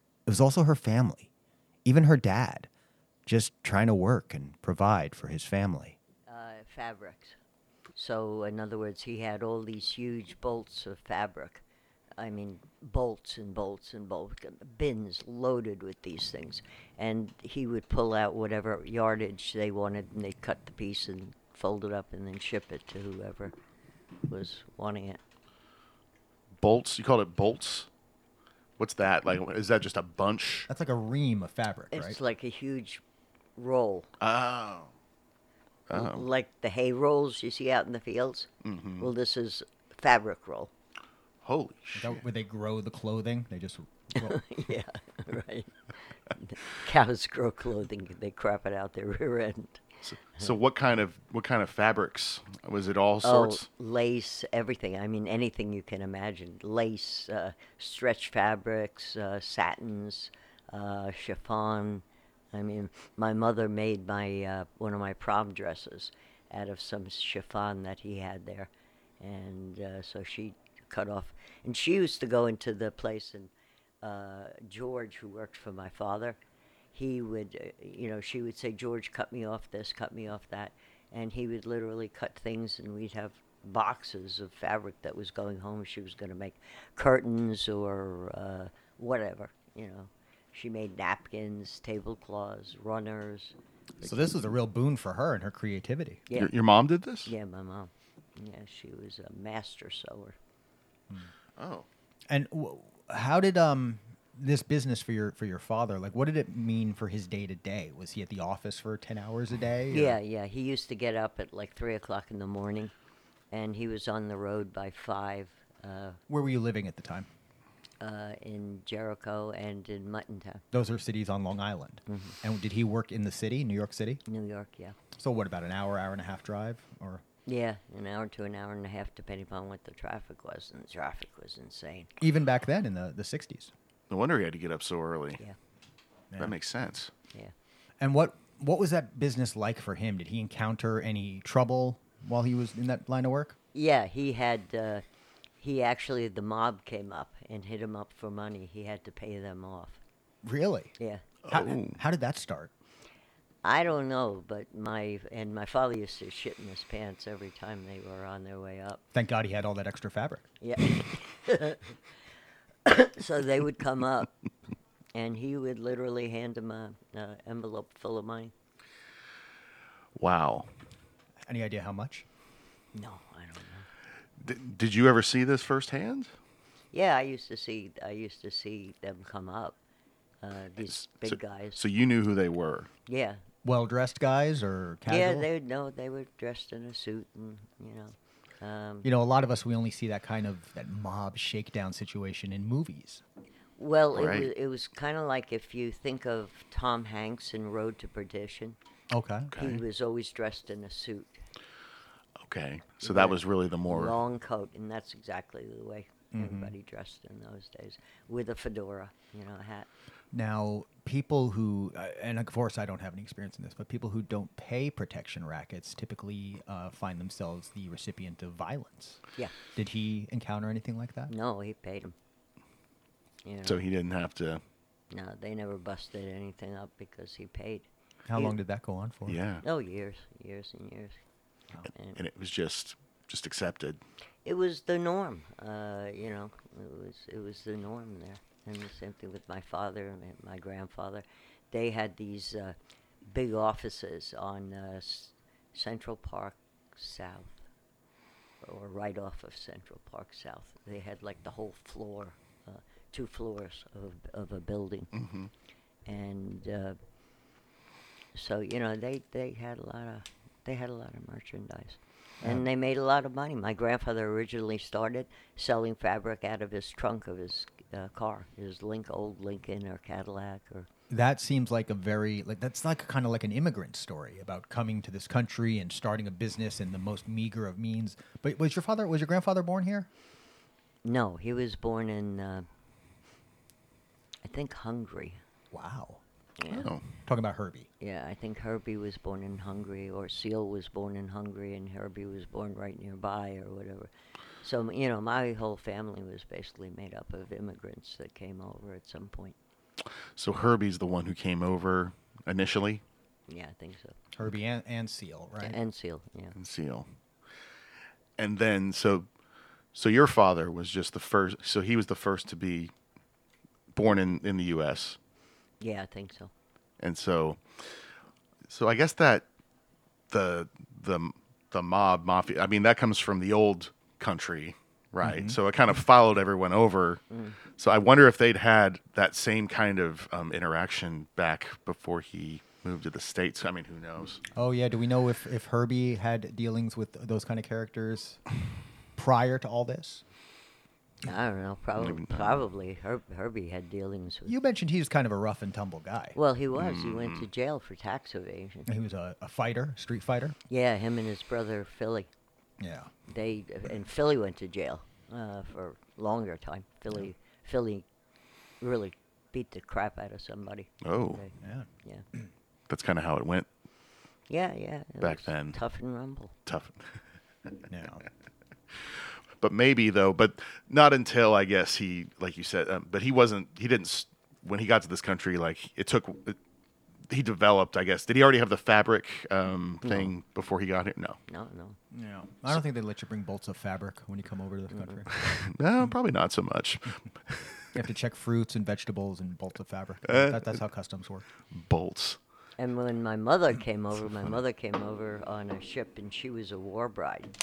It was also her family, even her dad, just trying to work and provide for his family. uh, fabrics. So, in other words, he had all these huge bolts of fabric. I mean, bolts and bolts and bolts, bins loaded with these things. And he would pull out whatever yardage they wanted, and they'd cut the piece and fold it up and then ship it to whoever was wanting it. Bolts? You called it bolts? What's that? Like, is that just a bunch? That's like a ream of fabric, It's right? like a huge roll, Oh. l- like the hay rolls you see out in the fields. Well, this is fabric roll. Holy Is shit. that where they grow the clothing? They just. well, yeah, right. Cows grow clothing; they crop it out their rear end. So, so what kind of what kind of fabrics was it? All sorts. Oh, lace, everything. I mean, anything you can imagine: lace, uh, stretch fabrics, uh, satins, uh, chiffon. I mean, my mother made my uh, one of my prom dresses out of some chiffon that he had there, and uh, so she cut off. And she used to go into the place, and uh, George, who worked for my father, he would, uh, you know, she would say, George, cut me off this, cut me off that. And he would literally cut things, and we'd have boxes of fabric that was going home. She was going to make curtains or uh, whatever, you know. She made napkins, tablecloths, runners. so this was a real boon for her and her creativity. Yeah, Your, your mom did this? yeah, my mom. Yeah, she was a master sewer. Oh. And w- how did um this business for your for your father like what did it mean for his day to day? Was he at the office for ten hours a day? or- Yeah, yeah. He used to get up at like three o'clock in the morning, and he was on the road by five uh, Where were you living at the time? uh, in Jericho and in Muttontown, Those are cities on Long Island. And did he work in the city, New York City? New York. Yeah, So what about an hour, hour and a half drive? Or yeah. An hour to an hour and a half, depending upon what the traffic was, and the traffic was insane. even back then in the the sixties. No wonder he had to get up so early. Yeah, Yeah. That makes sense. yeah. And what what was that business like for him? Did he encounter any trouble while he was in that line of work? Yeah, he had. Uh, he actually, the mob came up and hit him up for money. He had to pay them off. Really? Yeah. How, Oh. how did that start? I don't know, but my and my father used to shit in his pants every time they were on their way up. Thank God he had all that extra fabric. Yeah. so they would come up, and he would literally hand him a, a envelope full of money. Wow. Any idea how much? No, I don't know. D- did you ever see this firsthand? Yeah, I used to see I used to see them come up. Uh, these big so, guys. So you knew who they were. yeah. Well dressed guys or casual? Yeah, they would know they were dressed in a suit and you know. Um, You know, a lot of us we only see that kind of that mob shakedown situation in movies. well, Right. it was it was kind of like if you think of Tom Hanks in Road to Perdition. Okay. He Okay. was always dressed in a suit, Okay. So that was really the more. long coat, and that's exactly the way Mm-hmm. everybody dressed in those days, with a fedora, you know, a hat. Now, people who, uh, and of course I don't have any experience in this, but people who don't pay protection rackets typically uh, find themselves the recipient of violence. Yeah. Did he encounter anything like that? No, he paid him. You know, So he didn't have to. no, they never busted anything up because he paid. How He- long did that go on for? Yeah. Oh, years, years and years. And And it was just just accepted. it was the norm, uh, you know. It was it was the norm there, and the same thing with my father and my- my grandfather. They had these uh, big offices on uh, S- Central Park South, or right off of Central Park South. They had like the whole floor, uh, two floors of of a building, and uh, so you know they they had a lot of they had a lot of merchandise and they made a lot of money my grandfather originally started selling fabric out of his trunk of his uh, car his link old lincoln or cadillac or That seems like a very like that's like kind of like an immigrant story about coming to this country and starting a business in the most meager of means. But was your father was your grandfather born here? no he was born in uh, i think hungary Wow. Yeah. Oh. Talking about Herbie. Yeah, I think Herbie was born in Hungary, or Seal was born in Hungary, and Herbie was born right nearby, or whatever. So, m- you know, my whole family was basically made up of immigrants that came over at some point. So Herbie's the one who came over initially, Yeah, I think so. Herbie and, and Seal, right? And Seal, yeah. and Seal, and then so, so your father was just the first. So he was the first to be born in in the U.S. Yeah, I think so. and so, so I guess that the the the mob mafia. I mean, that comes from the old country, right? So it kind of followed everyone over. So I wonder if they'd had that same kind of um, interaction back before he moved to the states. I mean, who knows? oh, yeah. Do we know if, if Herbie had dealings with those kind of characters prior to all this? I don't know. Probably, probably Herb, Herbie had dealings with. You mentioned he was kind of a rough and tumble guy. Well, he was. He went to jail for tax evasion. he was a, a fighter, street fighter. Yeah, him and his brother Philly. Yeah. They and Philly went to jail uh, for longer time. Philly, Philly, really beat the crap out of somebody. Oh. They- Yeah. yeah, That's kind of how it went. yeah, yeah. it Back was then. tough and rumble. Tough. Now, but maybe though but not until i guess he like you said um, but he wasn't he didn't s- when he got to this country like it took it, he developed i guess did he already have the fabric um, thing before he got here no No, no. yeah. I don't think they let you bring bolts of fabric when you come over to the country. no probably not so much you have to check fruits and vegetables and bolts of fabric. that, that's how customs work. bolts And when my mother came over, my mother came over on a ship, and she was a war bride.